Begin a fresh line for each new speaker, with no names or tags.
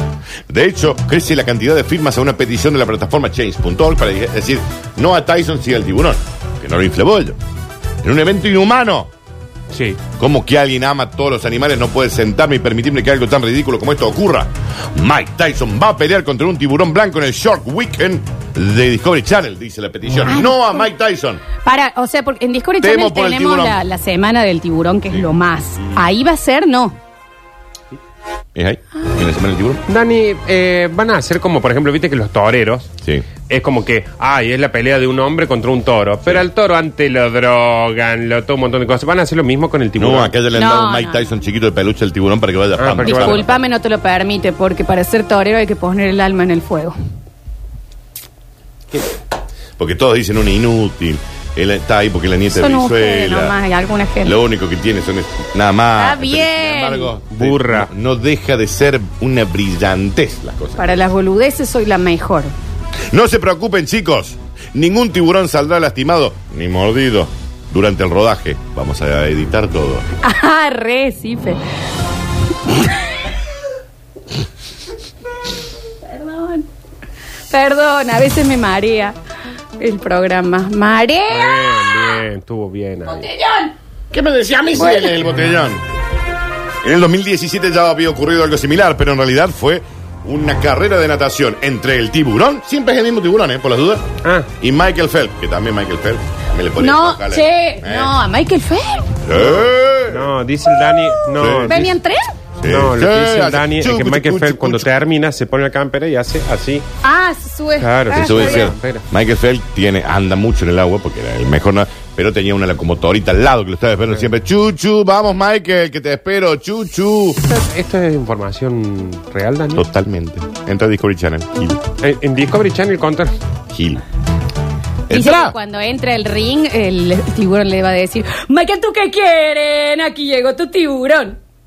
De hecho, crece la cantidad de firmas a una petición de la plataforma Change.org para de- decir no a Tyson, sí al tiburón, que no lo infle bollo. En un evento inhumano,
Sí.
¿Cómo que alguien ama a todos los animales no puede sentarme y permitirme que algo tan ridículo como esto ocurra? Mike Tyson va a pelear contra un tiburón blanco en el Shark Weekend de Discovery Channel, dice la petición. No a Mike Tyson.
Para, o sea, porque en Discovery
Temo
Channel
por el
tenemos
tiburón.
la, la semana del tiburón, que es lo más. Ahí va a ser, no.
¿Es ahí? ¿En la semana del tiburón?
Dani, eh, van a hacer como, por ejemplo, viste que los toreros
Sí.
es como que, ay, es la pelea de un hombre contra un toro. Pero al toro antes lo drogan, lo todo un montón de cosas. Van a hacer lo mismo con el tiburón.
No, acá ya le han
No,
dado un Mike
no.
Tyson chiquito de peluche al tiburón para que vaya
Ah,
pam,
para que
pam.
vaya.
Disculpame, no te lo permite, porque para ser torero hay que poner el alma en el fuego.
¿Qué? Porque todos dicen un inútil. Él está ahí porque es la nieta
Son
de
ustedes
Venezuela.
nomás, hay alguna gente.
Lo único que tiene son es- nada más.
Está bien.
Sin embargo, eh,
Burra.
No, no deja de ser una brillantez las cosas.
Para las boludeces soy la mejor.
No se preocupen, chicos. Ningún tiburón saldrá lastimado ni mordido durante el rodaje. Vamos a editar todo.
Ah, re, sí, Fe. Perdón. Perdón, a veces me marea el programa. ¡Marea!
Bien, bien, estuvo bien ahí.
¿Qué me decía a mí el botellón? En el 2017 ya había ocurrido algo similar, pero en realidad fue una carrera de natación entre el tiburón, siempre es el mismo tiburón, ¿eh? Por las dudas.
Ah.
Y Michael Phelps, que también Michael Phelps. Me le ponía
No,
ojalá.
che,
Eh.
no, a Michael Fer.
Eh.
No, dice el Dani. No,
Sí.
dice-
¿Venían tres?
no, lo que dice el
hace
Dani es
chucu,
que
chucu,
Michael Phelps
chucu,
cuando
chucu.
termina se pone la campera y hace así.
Ah, se sube.
Claro,
Ah,
se
Eso voy a
está
decir.
bien.
Espera.
Michael Phelps tiene, anda mucho en el agua porque era el mejor, na- pero tenía una locomotorita al lado que lo estaba esperando siempre. Chuchu, vamos Michael, que te espero, chuchu.
¿Esto es información real, Dani?
Totalmente. Entra a Discovery Channel. Gil.
En, en Discovery Channel contra.
Gil.
Dice que
Entra.
cuando entra el ring, el tiburón le va a decir, Michael, ¿tú qué quieren? Aquí llegó tu tiburón.